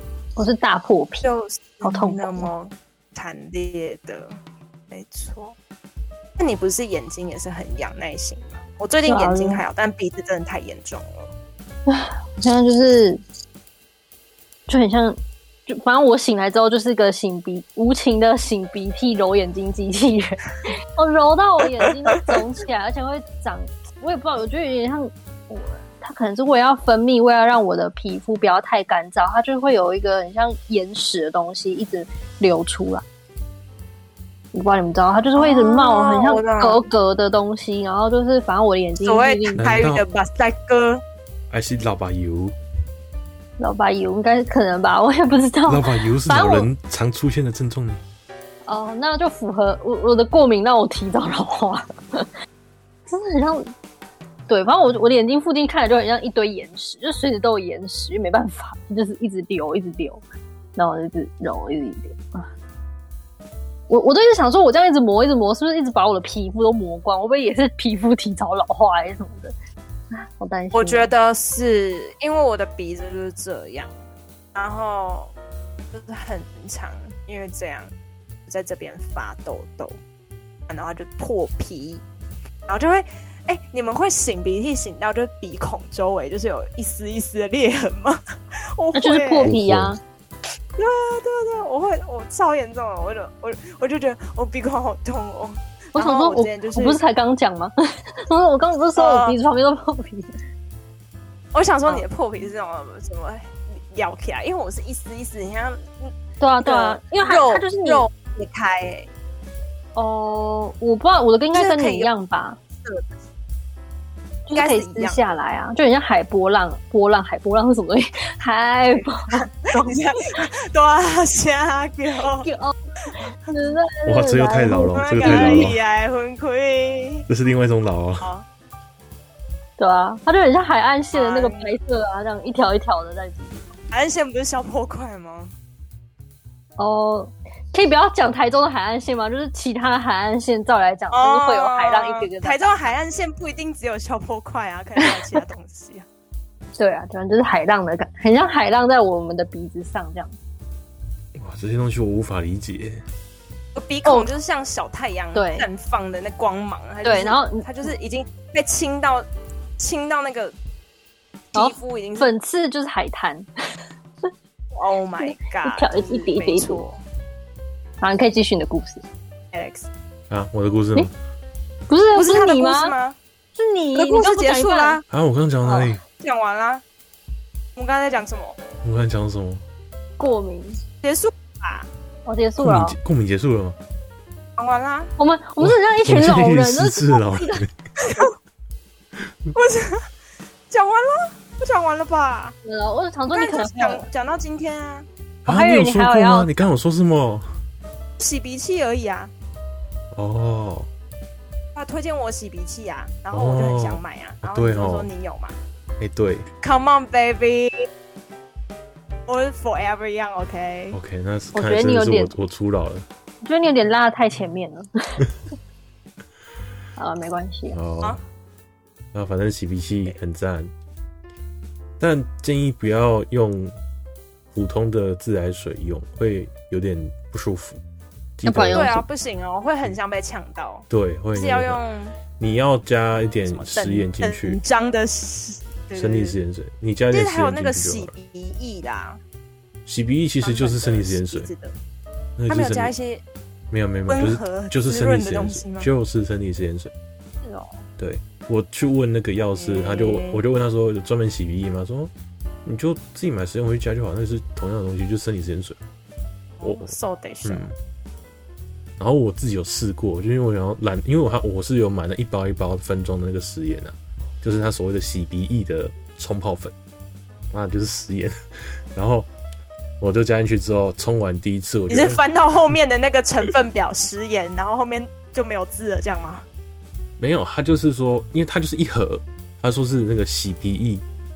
我是大破皮，就是好痛苦那么惨烈的，没错。那你不是眼睛也是很养耐心吗？我最近对啊眼睛还好，但鼻子真的太严重了。我现在就是就很像，就反正我醒来之后就是个擤鼻无情的擤鼻涕、揉眼睛机器人，我揉到我眼睛都肿起来，而且会长，我也不知道，我觉得有点像我，它可能是为了要分泌，为了让我的皮肤不要太干燥，它就会有一个很像眼屎的东西一直流出来。我不知道你们知道，它就是会一直冒哦很我知道像格格的东西，然后就是反正我的眼睛所谓最近台语的马赛哥，还是老把油，老把油应该是可能吧，我也不知 道。老把油是反老哦正我人常出现的症状呢。哦，那就符合我我的过敏让我提早老化， 真的很像。对，反正我我的眼睛附近看着就很像一堆眼屎，就随时都有眼屎，因为没办法，就是一直流，一直流，然后我就一直揉，一直流啊。我我都一直想说，我这样一直磨，一直磨，是不是一直把我的皮肤都磨光？会不会也是皮肤提早老化还是什么的？啊好担心。我觉得是因为我的鼻子就是这样，然后就是很长，因为这样我在这边发痘痘，然后就破皮，然后就会，哎、你们会擤鼻涕擤到就是鼻孔周围就是有一丝一丝的裂痕吗？ 我会、那就是破皮啊呀、对啊对，我会，我超严重了，我就我我就觉得我鼻孔好痛哦。我想然后说我我，之我前就是呃不是才刚讲吗？ 我说我刚不是说我鼻子旁边都破皮，我想啊说你的破皮是那种什么哎咬起来，因为我是一丝一丝，你像对啊对啊，因为它肉它就是你肉裂开、欸， 哦，我不知道我的跟应该跟就是可以你一样吧，应应该该是可一以样撕下来啊，就很像海波浪，波浪海波浪是什么 东西？海波你像大虾 饺，浪，哇，这又太老了，这个太老了，来分开。这是另外一种老啊。好，对啊，它就很像海岸线的那个白色嗯啊，这样一条一条的在里面。海岸线不是消破块吗？哦，可以不要讲台中的海岸线吗？就是其他海岸线，照理来讲，就是会有海浪一个个哦台的。中海岸线不一定只有消破块啊，可能还有其他东西啊。对啊，对啊，就是海浪的感，很像海浪在我们的鼻子上这样。哇，这些东西我无法理解。 我鼻孔就是像小太阳对绽放的那光芒，啊它就是对，然后它就是已经被侵到侵到那个然后皮肤已经是粉刺就是海滩， Oh my god！一条一就是一叠一叠没一叠错好，你可以继续你的故事。 ，Alex，啊，我的故事吗？不是不不是他的你故事？吗？是你，我的故你刚事不结讲一束半啦、。啊，我刚刚讲到哪哦里？讲完啦。我们刚才在讲什么？我刚刚讲到什么？过敏，结束吧，我、结束过了敏哦嗯结。过敏结束了吗？讲完啦。我们我们是很像一我群们现在老 有点失智人，都的老人。我讲讲完了，我讲完了吧？是了。我就想哦说刚你才可能就讲讲到今天啊， 我啊，还以你为有你说还有过吗要？你刚刚有说什么？洗鼻器而已啊。哦，他推荐我洗鼻器啊，然后我就很想买啊，然后对你就哦说你有吗哎，对？Come on baby，我是 forever young，OK？、 ，OK，那是我看来觉得真你的有是点我我初老了。我觉得你有点拉的太前面了。 啊，没关系。哦啊，那反正洗鼻器很赞，但建议不要用普通的自来水用，会有点不舒服。记那不然得对用什啊，么不行哦，会很像被呛到，对，会是那要个用你要加一点什么食盐进去很，脏的洗，对生理食盐水，你加一就点是食还有那盐进个去就洗好了。鼻液啦，洗鼻液其实就是生理食盐水版，本的洗鼻子的，那他没有个就是生加一理些没有没有没有，就温是和就是滋生理润食的盐东西水，吗？就是生理食盐水。是哦，对我去问那个药师，他就嗯我就问他说有专门洗鼻液吗？说你就自己买食盐回去加就好，那是同样的东西，就是生理食盐水。我受得受嗯。然后我自己有试过，就因为我想要懒，因为我还我是有买了一包一包分装的那个食盐啊，就是它所谓的洗鼻液的冲泡粉，啊，就是食盐。 然后我就加进去之后，冲完第一次，我你觉是得翻到后面的那个成分表食盐，然后后面就没有字了，这样吗？没有，他就是说，因为他就是一盒，他说是那个洗鼻液，